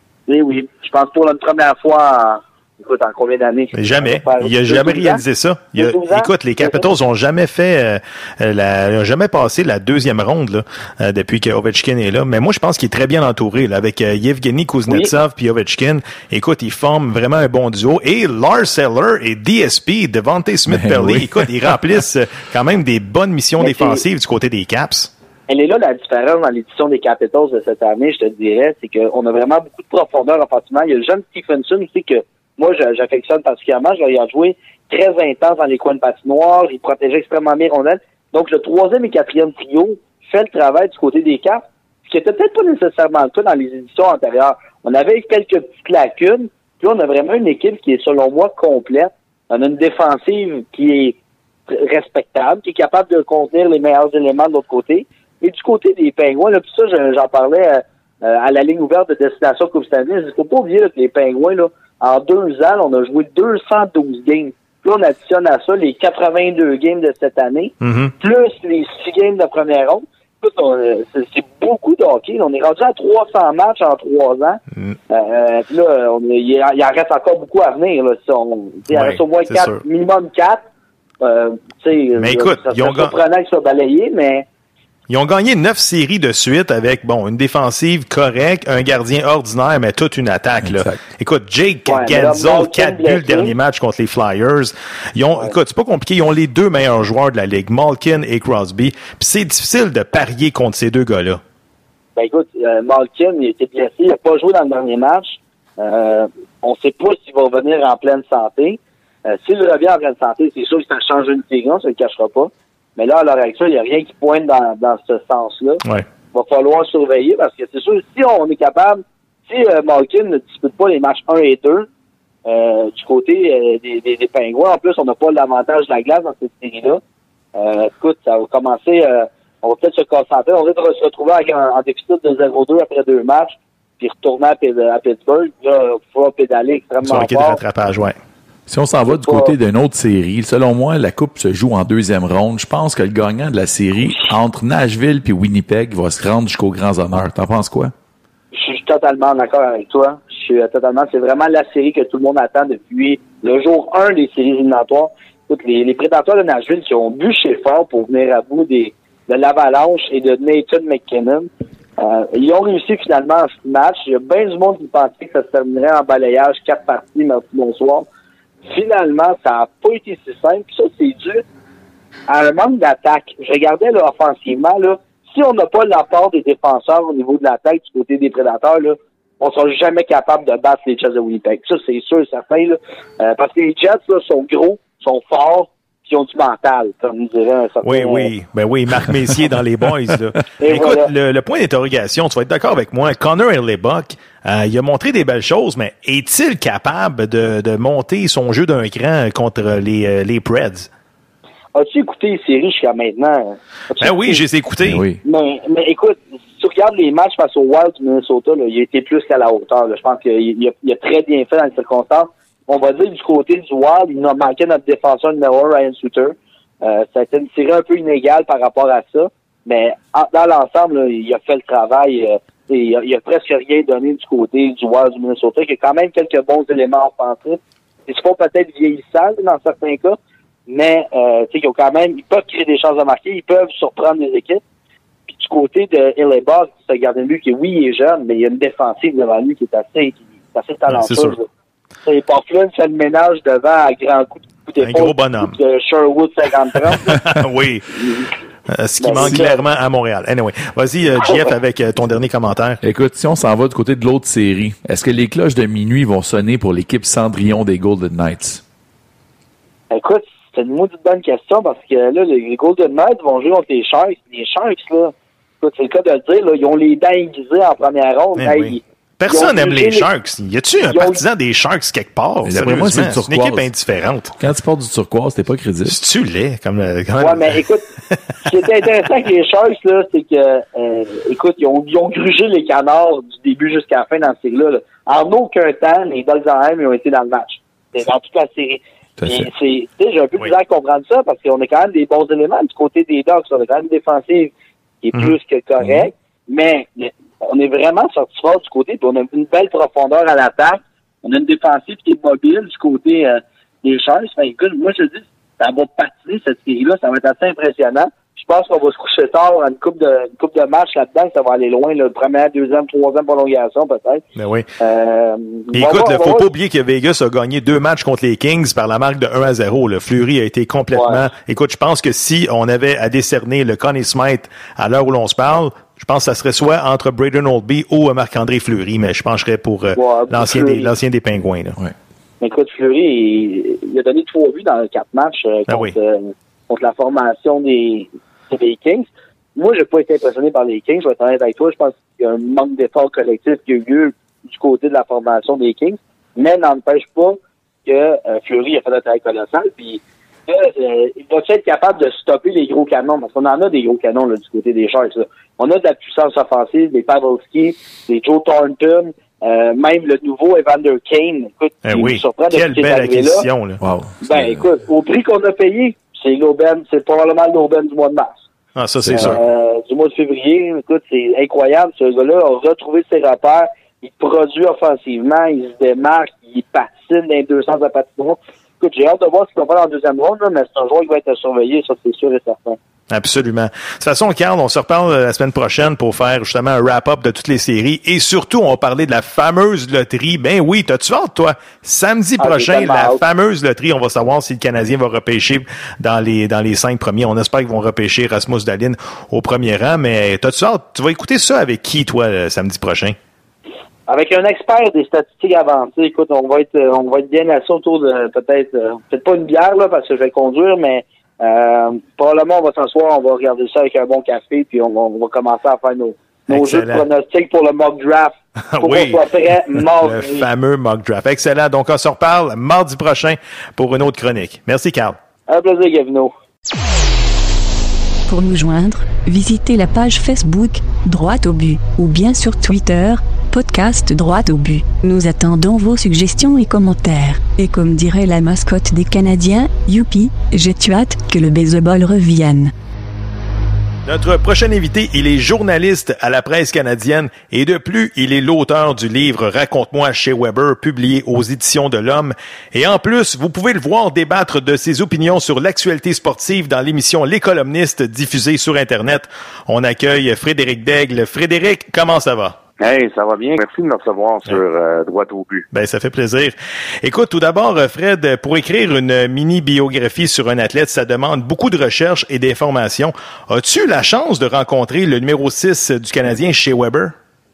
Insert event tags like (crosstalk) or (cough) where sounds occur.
Oui, oui. Je pense pour la première fois en, écoute, en combien d'années? Mais jamais. Il a deux, jamais réalisé ça. Il a- écoute, les Capitals ont jamais fait, euh, euh, la, ont jamais passé la deuxième ronde là, euh, depuis que Ovechkin est là. Mais moi, je pense qu'il est très bien entouré là, avec euh, Yevgeny Kuznetsov puis Ovechkin. Écoute, ils forment vraiment un bon duo. Et Lars Eller et DSP, Devante Smith-Pelly, Ben oui. écoute, ils remplissent euh, quand même des bonnes missions (laughs) Mais défensives du côté des Caps. Elle est là la différence dans l'édition des Capitals de cette année, je te dirais, c'est qu'on a vraiment beaucoup de profondeur offensivement. Il y a le jeune Stephenson aussi que moi j'a- j'affectionne particulièrement. Je l'ai joué très intense dans les coins de patinoire, il protégeait extrêmement bien rondelle. Donc le troisième et quatrième trio fait le travail du côté des Caps, ce qui était peut-être pas nécessairement le cas dans les éditions antérieures. On avait quelques petites lacunes, puis on a vraiment une équipe qui est selon moi complète. On a une défensive qui est respectable, qui est capable de contenir les meilleurs éléments de l'autre côté. Et du côté des Pingouins, là, puis ça, je- j'en parlais euh, euh, à la ligne ouverte de Destination Coupe Stanley. Il faut pas oublier que les Pingouins, là, en deux ans, on a joué 212 games. Puis là, on additionne à ça les 82 games de cette année, Mhm. plus les 6 games de première ronde. Euh, C'est beaucoup de hockey. On est rendu à 300 matchs en trois ans. Mm. Euh, là, on, il, en- reste encore beaucoup à venir. Là, si on, il en reste au moins c'est quatre, sûr. minimum 4. Euh, tu sais, Mais ça- écoute, ça ils ont serait ga- surprenant que ça balayé, mais Ils ont gagné neuf séries de suite avec, bon, une défensive correcte, un gardien ordinaire, mais toute une attaque, là. Exact. Écoute, Jake Ouais, mais là, Gensel, Malkin 4 buts le dernier match contre les Flyers. Ils ont, écoute, c'est pas compliqué, ils ont les deux meilleurs joueurs de la ligue, Malkin et Crosby. Puis c'est difficile de parier contre ces deux gars-là. Ben écoute, euh, Malkin, il a été blessé, il n'a pas joué dans le dernier match. Euh, on ne sait pas s'il va revenir en pleine santé. Euh, s'il revient en pleine santé, c'est sûr que ça change une série, on se le cachera pas. Mais là, à l'heure actuelle, il n'y a rien qui pointe dans, dans ce sens-là. Ouais. Il va falloir surveiller parce que c'est sûr, si on est capable, si euh, Malkin ne dispute pas les matchs 1 et 2, euh, du côté euh, des, des, des Pingouins, en plus, on n'a pas l'avantage de la glace dans cette série-là. Euh, écoute, ça va commencer, euh, on va peut-être se concentrer, on va peut-être se retrouver avec un, en déficit de 0-2 après deux matchs, puis retourner à, Pit- à Pittsburgh. Là, il faudra pédaler Sur extrêmement quai de fort. rattrapage, ouais. Si on s'en va du côté d'une autre série, selon moi, la Coupe se joue en deuxième ronde. Je pense que le gagnant de la série entre Nashville et Winnipeg va se rendre jusqu'aux grands honneurs. T'en penses quoi? Je suis totalement d'accord avec toi. Je suis totalement. C'est vraiment la série que tout le monde attend depuis le jour 1 des séries éliminatoires. Écoute, les, les prédateurs de Nashville qui ont bûché fort pour venir à bout des, de l'Avalanche et de Nathan McKinnon. Euh, ils ont réussi finalement ce match. Il y a bien du monde qui pensait que ça se terminerait en balayage, quatre parties, merci, bonsoir. Finalement, ça n'a pas été si simple. Ça, c'est dû à un manque d'attaque. Je regardais là, offensivement, là, si on n'a pas l'apport des défenseurs au niveau de l'attaque du côté des prédateurs, là, on sera jamais capable de battre les Jets de Winnipeg. Ça, c'est sûr et certain. Là, Euh, parce que les Jets là, sont gros, sont forts, ont du mental, comme dirait un certain... Oui, oui. Ben oui, Marc (laughs) Messier dans les boys, là. Écoute, voilà. le, le point d'interrogation, tu vas être d'accord avec moi, Connor Hellebuck, euh, il a montré des belles choses, mais est-il capable de, de monter son jeu d'un cran contre les, euh, les Preds? As-tu écouté les séries jusqu'à maintenant? Ben oui, j'ai écouté. Ben oui. Mais, mais écoute, si tu regardes les matchs face au Wild du Minnesota, là, il a été plus qu'à la hauteur. là. Je pense qu'il il a, il a très bien fait dans les circonstances. On va dire du côté du Wild, il nous a manqué notre défenseur numéro 1, Ryan Suter. Euh, ça a été une série un peu inégale par rapport à ça. Mais en- dans l'ensemble, il a fait le travail. euh, et il, a, il a presque rien donné du côté du Wild du Minnesota, qui a quand même quelques bons éléments offensifs. Ils se font peut-être vieillissants dans certains cas, mais euh, tu sais, ils ont quand même, ils peuvent créer des chances de marquer, ils peuvent surprendre les équipes. Puis du côté de Boss, c'est un gardien de but qui, oui, il est jeune, mais il y a une défensive devant lui qui est assez, qui est assez talentueuse. C'est pas Flynn fait le ménage devant à grand coup de coup d'épaule. Un gros bonhomme. De Sherwood 50-30. (laughs) oui. Euh, ce qui manque clairement à Montréal. Anyway, vas-y, euh, Jeff, avec euh, ton dernier commentaire. Écoute, si on s'en va du côté de l'autre série, est-ce que les cloches de minuit vont sonner pour l'équipe Cendrillon des Golden Knights? Écoute, c'est une maudite bonne question parce que là, les Golden Knights vont jouer contre les Sharks. Les Sharks, là, écoute, c'est le cas de le dire, là, ils ont les dents aiguisées en première ronde. Eh Hey, oui. Personne n'aime les Sharks. Y a-tu un partisan des Sharks quelque part? D'après moi, c'est une équipe indifférente. Quand tu portes du turquoise, t'es pas crédible. C'est-tu laid? Comme, comme- Ouais, mais écoute, ce qui était intéressant avec les Sharks, là, c'est que, euh, écoute, ils ont, ils ont grugé les canards du début jusqu'à la fin dans cette série-là. là. En aucun temps, les Dogs ils ont été dans le match. Dans toute la série. C'est, tu sais, j'ai un peu de misère à comprendre ça parce qu'on a quand même des bons éléments du côté des Dogs. On a quand même une défensive qui est Mhm. plus que correcte, mais on est vraiment sorti fort du côté, puis on a une belle profondeur à l'attaque. On a une défensive qui est mobile du côté euh, des Sharks. Fait, écoute, moi, je dis, ça va patiner cette série-là. Ça va être assez impressionnant. Je pense qu'on va se coucher tard à une coupe de, une coupe de match là-dedans. Ça va aller loin, le première, deuxième, troisième prolongation, peut-être. Ben oui. Euh, Et écoute, il va faut pas oublier que Vegas a gagné deux matchs contre les Kings par la marque de 1 à 0. Le Fleury a été complètement... Écoute, je pense que si on avait à décerner le Connie Smythe à l'heure où l'on se parle, je pense que ça serait soit entre Braden Oldby ou euh, Marc-André Fleury, mais je pencherais pour euh, Ouais, l'ancien des, Fleury. l'ancien des Pingouins. Là. Écoute, Fleury, il, il a donné trois buts dans quatre matchs euh, Ah contre, oui. euh, contre la formation des, des Kings. Moi, j'ai pas été impressionné par les Kings. Je vais être honnête avec toi. Je pense qu'il y a un manque d'effort collectif qui a eu lieu du côté de la formation des Kings. Mais n'empêche pas que euh, Fleury a fait un travail colossal. Puis, euh, euh, il va être capable de stopper les gros canons? Parce qu'on en a des gros canons là, du côté des Sharks. là. On a de la puissance offensive, des Pavelski, des Joe Thornton, euh, même le nouveau Evander Kane. Écoute, Eh oui, surprend de quelle ce qui est belle arrivé là. acquisition. Là. Wow. Ben, écoute, au prix qu'on a payé, c'est l'aubaine, c'est probablement l'aubaine du mois de mars. Ah, ça, c'est sûr. Euh, du mois de février, écoute, c'est incroyable. Ce gars-là a retrouvé ses repères. Il produit offensivement, il se démarque, il patine dans les deux sens de la patinoire. Écoute, j'ai hâte de voir ce qu'il va faire en deuxième ronde, là, mais c'est un joueur qui va être surveillé, ça c'est sûr et certain. Absolument. De toute façon, Carl, on se reparle euh, la semaine prochaine pour faire justement un wrap-up de toutes les séries. Et surtout, on va parler de la fameuse loterie. Ben oui, t'as-tu hâte, toi? Samedi Ah, prochain, la fameuse loterie, on va savoir si le Canadien va repêcher dans les dans les cinq premiers. On espère qu'ils vont repêcher Rasmus Dalin au premier rang. Mais t'as-tu hâte? Tu vas écouter ça avec qui, toi, le samedi prochain? Avec un expert des statistiques avancées, écoute, on va être euh, on va être bien assis autour de peut-être euh, peut-être pas une bière là parce que je vais conduire, mais euh, probablement on va s'asseoir, on va regarder ça avec un bon café, puis on va, on va commencer à faire nos, nos jeux de pronostics pour le mock draft. (laughs) Pour oui, soit prêt (laughs) le fameux mock draft. Excellent. Donc, on se reparle mardi prochain pour une autre chronique. Merci, Carl. Un plaisir, Gavino. Pour nous joindre, visitez la page Facebook Droite au but ou bien sur Twitter podcast Droite au but. Nous attendons vos suggestions et commentaires. Et comme dirait la mascotte des Canadiens, youpi, j'ai hâte que le baseball revienne. Notre prochain invité, il est journaliste à la presse canadienne et de plus, il est l'auteur du livre Raconte-moi chez Weber, publié aux éditions de l'Homme. Et en plus, vous pouvez le voir débattre de ses opinions sur l'actualité sportive dans l'émission Les columnistes diffusée sur Internet. On accueille Frédéric Daigle. Frédéric, comment ça va? Hey, ça va bien. Merci de me recevoir sur euh, Droit au but. Ben, ça fait plaisir. Écoute, tout d'abord, euh, Fred, pour écrire une mini-biographie sur un athlète, ça demande beaucoup de recherche et d'informations. As-tu eu la chance de rencontrer le numéro 6 du Canadien chez Weber?